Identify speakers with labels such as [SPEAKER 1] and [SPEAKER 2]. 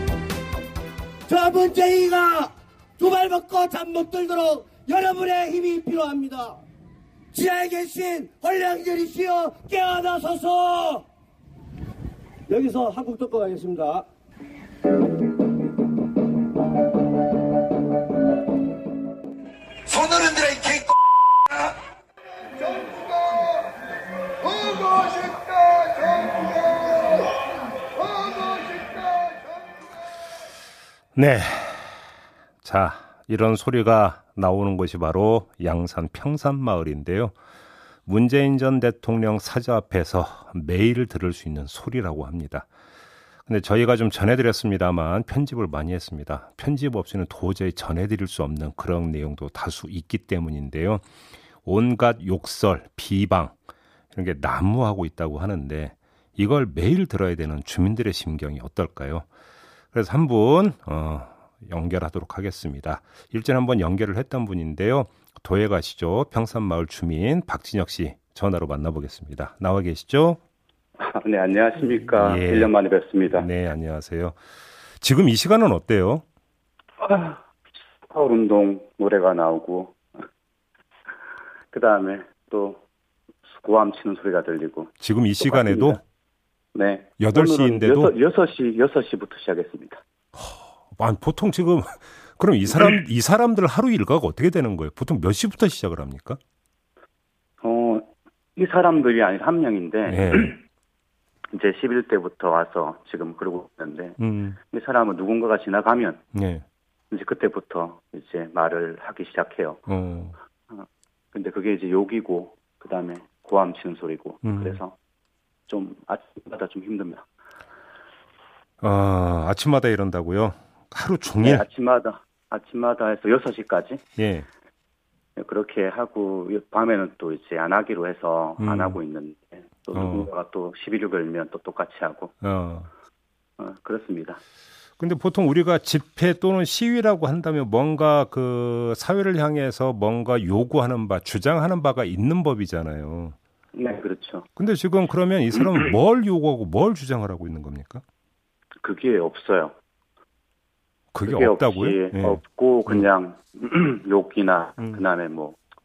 [SPEAKER 1] 저 문재인이가 두 발 먹고 잠 못 들도록 여러분의 힘이 필요합니다. 지하에 계신 헐량절이시여 깨어나서서 여기서 한국 듣고 가겠습니다.
[SPEAKER 2] 손을 흔들어 이 개.
[SPEAKER 3] 정
[SPEAKER 4] 네. 자, 이런 소리가 나오는 곳이 바로 양산 평산마을인데요. 문재인 전 대통령 사저 앞에서 매일 들을 수 있는 소리라고 합니다. 근데 저희가 좀 전해드렸습니다만 편집을 많이 했습니다. 편집 없이는 도저히 전해드릴 수 없는 그런 내용도 다수 있기 때문인데요. 온갖 욕설, 비방 이런 게 난무하고 있다고 하는데 이걸 매일 들어야 되는 주민들의 심경이 어떨까요? 그래서 한 분 어, 연결하도록 하겠습니다. 일전에 한번 연결을 했던 분인데요. 도에 가시죠. 평산마을 주민 박진혁 씨 전화로 만나보겠습니다. 나와 계시죠?
[SPEAKER 5] 네, 안녕하십니까.
[SPEAKER 4] 예.
[SPEAKER 5] 1년 만에 뵙습니다.
[SPEAKER 4] 네, 안녕하세요. 지금 이 시간은 어때요?
[SPEAKER 5] 아, 파울 운동 노래가 나오고, 그 다음에 또 고함 치는 소리가 들리고.
[SPEAKER 4] 지금 이 시간에도
[SPEAKER 5] 네.
[SPEAKER 4] 8시인데도?
[SPEAKER 5] 6, 6시, 6시부터 시작했습니다.
[SPEAKER 4] 아, 보통 지금 그럼 이 사람 이 사람들 하루 일과가 어떻게 되는 거예요? 보통 몇 시부터 시작을 합니까?
[SPEAKER 5] 어, 이 사람들이 아니라 한 명인데,
[SPEAKER 4] 예.
[SPEAKER 5] 이제 11대부터 와서 지금 그러고 있는데,
[SPEAKER 4] 음.
[SPEAKER 5] 이 사람은 누군가가 지나가면,
[SPEAKER 4] 네.
[SPEAKER 5] 이제 그때부터 이제 말을 하기 시작해요.
[SPEAKER 4] 어.
[SPEAKER 5] 근데 그게 이제 욕이고, 그 다음에 고함 치는 소리고,
[SPEAKER 4] 음.
[SPEAKER 5] 그래서 좀 아침마다 좀 힘듭니다.
[SPEAKER 4] 아, 아침마다 이런다고요? 하루
[SPEAKER 5] 네,
[SPEAKER 4] 종일?
[SPEAKER 5] 아침마다, 아침마다 해서 6시까지
[SPEAKER 4] 예.
[SPEAKER 5] 그렇게 하고, 밤에는 또 이제 안 하기로 해서
[SPEAKER 4] 음.
[SPEAKER 5] 안 하고 있는데, 또
[SPEAKER 4] 어.
[SPEAKER 5] 누군가가 또 11을 걸면 또 똑같이 하고,
[SPEAKER 4] 어.
[SPEAKER 5] 어, 그렇습니다.
[SPEAKER 4] 근데 보통 우리가 집회 또는 시위라고 한다면 뭔가 그 사회를 향해서 뭔가 요구하는 바, 주장하는 바가 있는 법이잖아요.
[SPEAKER 5] 네, 그렇죠.
[SPEAKER 4] 근데 지금 그러면 이 사람은 뭘 요구하고 뭘 주장을 하고 있는 겁니까?
[SPEAKER 5] 그게 없어요.
[SPEAKER 4] 그게,
[SPEAKER 5] 그게
[SPEAKER 4] 없다고요? 예.
[SPEAKER 5] 없고, 그냥 욕이나,
[SPEAKER 4] 음.
[SPEAKER 5] 그 다음에 뭐,